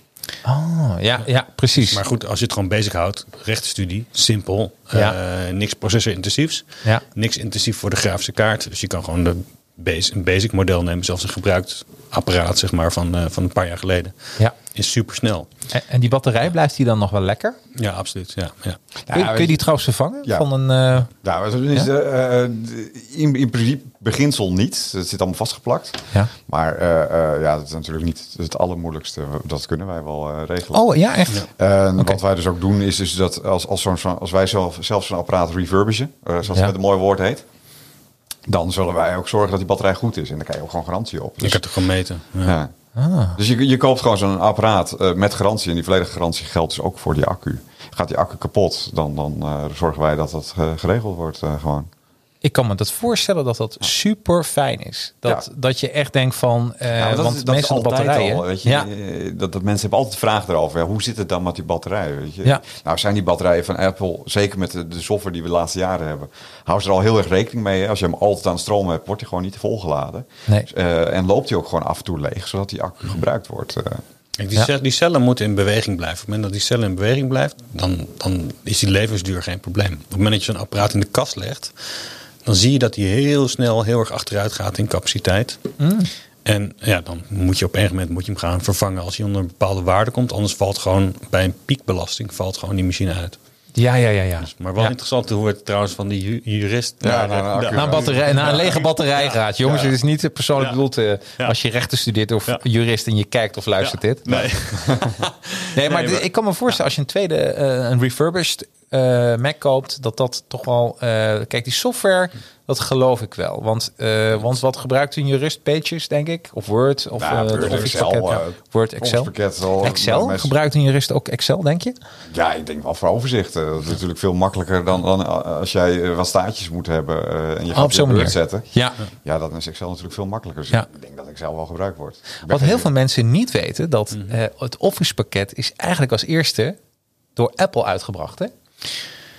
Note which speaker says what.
Speaker 1: Oh, ja, ja, precies.
Speaker 2: Maar goed, als je het gewoon bezig houdt, rechtenstudie, simpel,
Speaker 1: Ja.
Speaker 2: eh, niks processorintensiefs,
Speaker 1: Ja.
Speaker 2: niks intensief voor de grafische kaart. Dus je kan gewoon de base, een basic model nemen, zelfs een gebruikt apparaat zeg maar, van, eh, van een paar jaar geleden,
Speaker 1: Ja.
Speaker 2: is supersnel.
Speaker 1: En, en die batterij blijft die dan nog wel lekker?
Speaker 2: Ja, absoluut. Ja, ja.
Speaker 1: kun, je- kun je die trouwens vervangen?
Speaker 3: Ja.
Speaker 1: Van een, eh,
Speaker 3: Nou, maar zo is de, eh, de- in, in principe beginsel niet. Het zit allemaal vastgeplakt.
Speaker 1: Ja.
Speaker 3: Maar eh, eh, ja, dat is natuurlijk niet het allermoeilijkste. eh, Dat kunnen wij wel eh, regelen.
Speaker 1: Oh ja, echt?
Speaker 3: En Wat wij dus ook doen is, dus dat als, als, zo'n, zo'n- als wij zelf, zelf zo'n apparaat refurbishen, eh, zoals
Speaker 1: Ja.
Speaker 3: het met een mooi woord heet, dan zullen wij ook zorgen dat die batterij goed is. En daar krijg je ook gewoon garantie op.
Speaker 2: Ik
Speaker 3: Dus,
Speaker 2: heb het gewoon meten. Ja.
Speaker 3: ja.
Speaker 1: Ah.
Speaker 3: dus je, je koopt gewoon zo'n apparaat eh, met garantie. En die volledige garantie geldt dus ook voor die accu. Gaat die accu kapot, dan, dan eh, zorgen wij dat dat eh, geregeld wordt eh, gewoon.
Speaker 1: Ik kan me dat voorstellen dat dat super fijn is. Dat,
Speaker 3: Ja.
Speaker 1: dat je echt denkt van, eh,
Speaker 3: Ja, maar dat
Speaker 1: want
Speaker 3: is- dat is
Speaker 1: mensen de
Speaker 3: altijd
Speaker 1: batterijen.
Speaker 3: al, weet je,
Speaker 1: ja.
Speaker 3: eh, dat, dat mensen hebben altijd vragen erover. Ja, hoe zit het dan met die batterijen? Weet je?
Speaker 1: Ja.
Speaker 3: Nou, zijn die batterijen van Apple, zeker met de, de software die we de laatste jaren hebben, houden ze er al heel erg rekening mee. hè. Als je hem altijd aan stroom hebt, wordt hij gewoon niet volgeladen.
Speaker 1: Nee. Hmm.
Speaker 3: Eh, en loopt hij ook gewoon af en toe leeg, zodat die accu gebruikt wordt. eh.
Speaker 2: Kijk, die,
Speaker 1: Ja.
Speaker 2: cel- die cellen moeten in beweging blijven. Op het moment dat die cellen in beweging blijft, dan, dan is die levensduur geen probleem. Op het moment dat je zo'n apparaat in de kast legt, dan zie je dat die heel snel heel erg achteruit gaat in capaciteit.
Speaker 1: Hmm.
Speaker 2: En ja, dan moet je op een gegeven moment moet je hem gaan vervangen als hij onder een bepaalde waarde komt. Anders valt gewoon bij een piekbelasting valt gewoon die machine uit.
Speaker 1: ja, ja, ja,
Speaker 3: Dus,
Speaker 1: ja.
Speaker 2: Maar wel
Speaker 1: Ja.
Speaker 2: interessant hoe het trouwens van die ju- jurist.
Speaker 3: Ja,
Speaker 2: naar
Speaker 3: nou,
Speaker 2: de-
Speaker 3: nou,
Speaker 2: de-
Speaker 3: oké.
Speaker 1: Naar een, batterij, naar een lege batterij gaat. Jongens, het is niet eh, persoonlijk
Speaker 2: Ja.
Speaker 1: bedoeld eh,
Speaker 2: Ja.
Speaker 1: als je rechten studeert of
Speaker 2: Ja.
Speaker 1: jurist en je kijkt of luistert dit.
Speaker 2: Nee.
Speaker 1: Nee, maar,
Speaker 2: Nee, maar-
Speaker 1: ik kan me voorstellen als je een tweede, eh, een refurbished eh, Mac koopt, dat dat toch wel. eh, kijk, die software, dat geloof ik wel. Want, eh, want wat gebruikt een jurist? Pages, denk ik, of Word of
Speaker 3: Ja,
Speaker 1: eh, de
Speaker 3: Word,
Speaker 1: Office
Speaker 3: Nou, Excel,
Speaker 1: pakket.
Speaker 3: eh,
Speaker 1: Ja, Word, Excel.
Speaker 3: Office pakket al-
Speaker 1: Excel
Speaker 3: met-
Speaker 1: gebruikt een jurist ook Excel, denk je?
Speaker 3: Ja, ik denk wel voor overzicht. eh, Dat is natuurlijk veel makkelijker dan, dan eh, als jij eh, wat staartjes moet hebben eh, en je gaat
Speaker 1: op zo'n
Speaker 3: het
Speaker 1: manier.
Speaker 3: zetten.
Speaker 1: Ja.
Speaker 3: Ja, dan is Excel natuurlijk veel makkelijker. Dus
Speaker 1: Ja.
Speaker 3: ik denk dat Excel wel gebruikt wordt. Ik ben
Speaker 1: Wat
Speaker 3: geen-
Speaker 1: heel veel mensen niet weten, dat
Speaker 2: Mhm.
Speaker 1: eh, het Office pakket is eigenlijk als eerste door Apple uitgebracht. Hè?